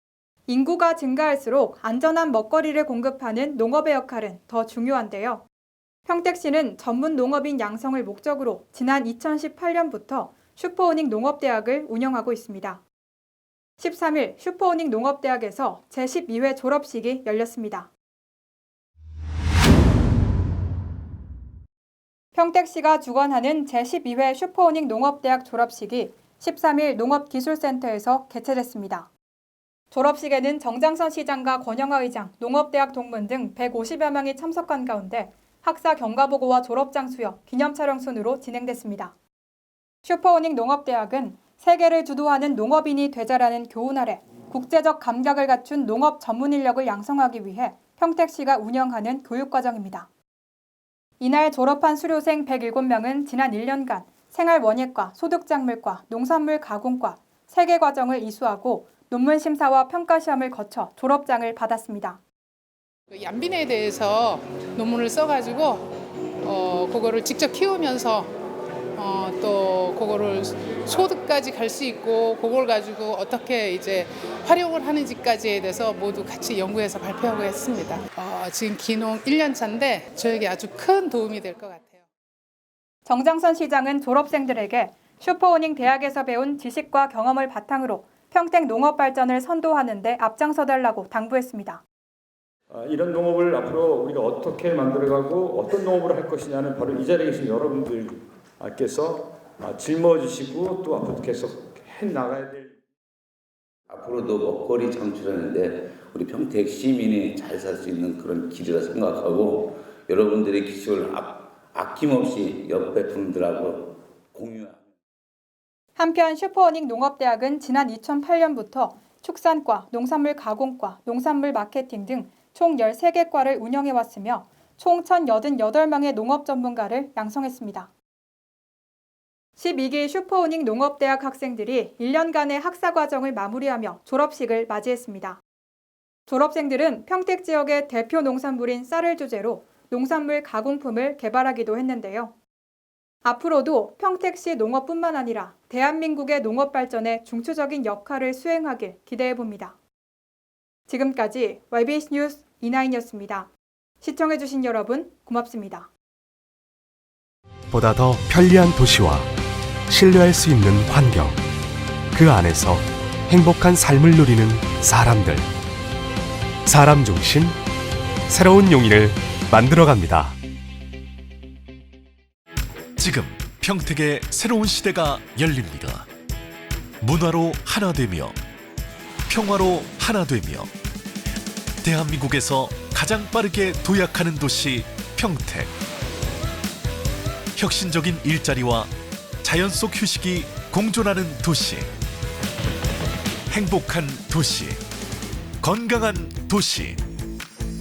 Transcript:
인구가 증가할수록 안전한 먹거리를 공급하는 농업의 역할은 더 중요한데요. 평택시는 전문 농업인 양성을 목적으로 지난 2018년부터 슈퍼오닉 농업대학을 운영하고 있습니다. 13일 슈퍼오닉 농업대학에서 제12회 졸업식이 열렸습니다. 평택시가 주관하는 제12회 슈퍼오닉 농업대학 졸업식이 13일 농업기술센터에서 개최됐습니다. 졸업식에는 정장선 시장과 권영하 의장, 농업대학 동문 등 150여 명이 참석한 가운데 학사 경과보고와 졸업장 수여, 기념 촬영 순으로 진행됐습니다. 슈퍼오닉 농업대학은 세계를 주도하는 농업인이 되자라는 교훈 아래 국제적 감각을 갖춘 농업 전문 인력을 양성하기 위해 평택시가 운영하는 교육과정입니다. 이날 졸업한 수료생 107명은 지난 1년간 생활 원예과, 소득작물과, 농산물 가공과 세개 과정을 이수하고 논문 심사와 평가 시험을 거쳐 졸업장을 받았습니다. 그 얀빈에 대해서 논문을 써가지고 어 그거를 직접 키우면서 어 또 그거를 소득까지 갈 수 있고 그걸 가지고 어떻게 이제 활용을 하는지까지에 대해서 모두 같이 연구해서 발표하고 했습니다. 어 지금 기농 1년 차인데 저에게 아주 큰 도움이 될 것 같아요. 정장선 시장은 졸업생들에게 슈퍼오닝 대학에서 배운 지식과 경험을 바탕으로 평택 농업 발전을 선도하는 데 앞장서 달라고 당부했습니다. 아, 이런 농업을 앞으로 우리가 어떻게 만들어가고 어떤 농업을 할 것이냐는 바로 이 자리에 계신 여러분들께서 아, 짊어 주시고 또 앞으로 계속 해 나가야 될 앞으로도 먹거리 창출하는데 우리 평택 시민이 잘 살 수 있는 그런 길이라 생각하고 여러분들의 기술을 아, 아낌없이 옆에 분들하고 공유하고 한편 슈퍼오닉 농업대학은 지난 2008년부터 축산과, 농산물 가공과, 농산물 마케팅 등 총 13개 과를 운영해 왔으며 총 1,088명의 농업 전문가를 양성했습니다. 12기 슈퍼오닉 농업대학 학생들이 1년간의 학사 과정을 마무리하며 졸업식을 맞이했습니다. 졸업생들은 평택 지역의 대표 농산물인 쌀을 주제로 농산물 가공품을 개발하기도 했는데요. 앞으로도 평택시 농업뿐만 아니라 대한민국의 농업 발전에 중추적인 역할을 수행하길 기대해 봅니다. 지금까지 YBS 뉴스 이나인이었습니다. 시청해주신 여러분 고맙습니다. 보다 더 편리한 도시와 신뢰할 수 있는 환경, 그 안에서 행복한 삶을 누리는 사람들. 사람 중심, 새로운 용인을 만들어갑니다. 지금 평택의 새로운 시대가 열립니다. 문화로 하나 되며 평화로 하나 되며 대한민국에서 가장 빠르게 도약하는 도시 평택. 혁신적인 일자리와 자연 속 휴식이 공존하는 도시. 행복한 도시. 건강한 도시.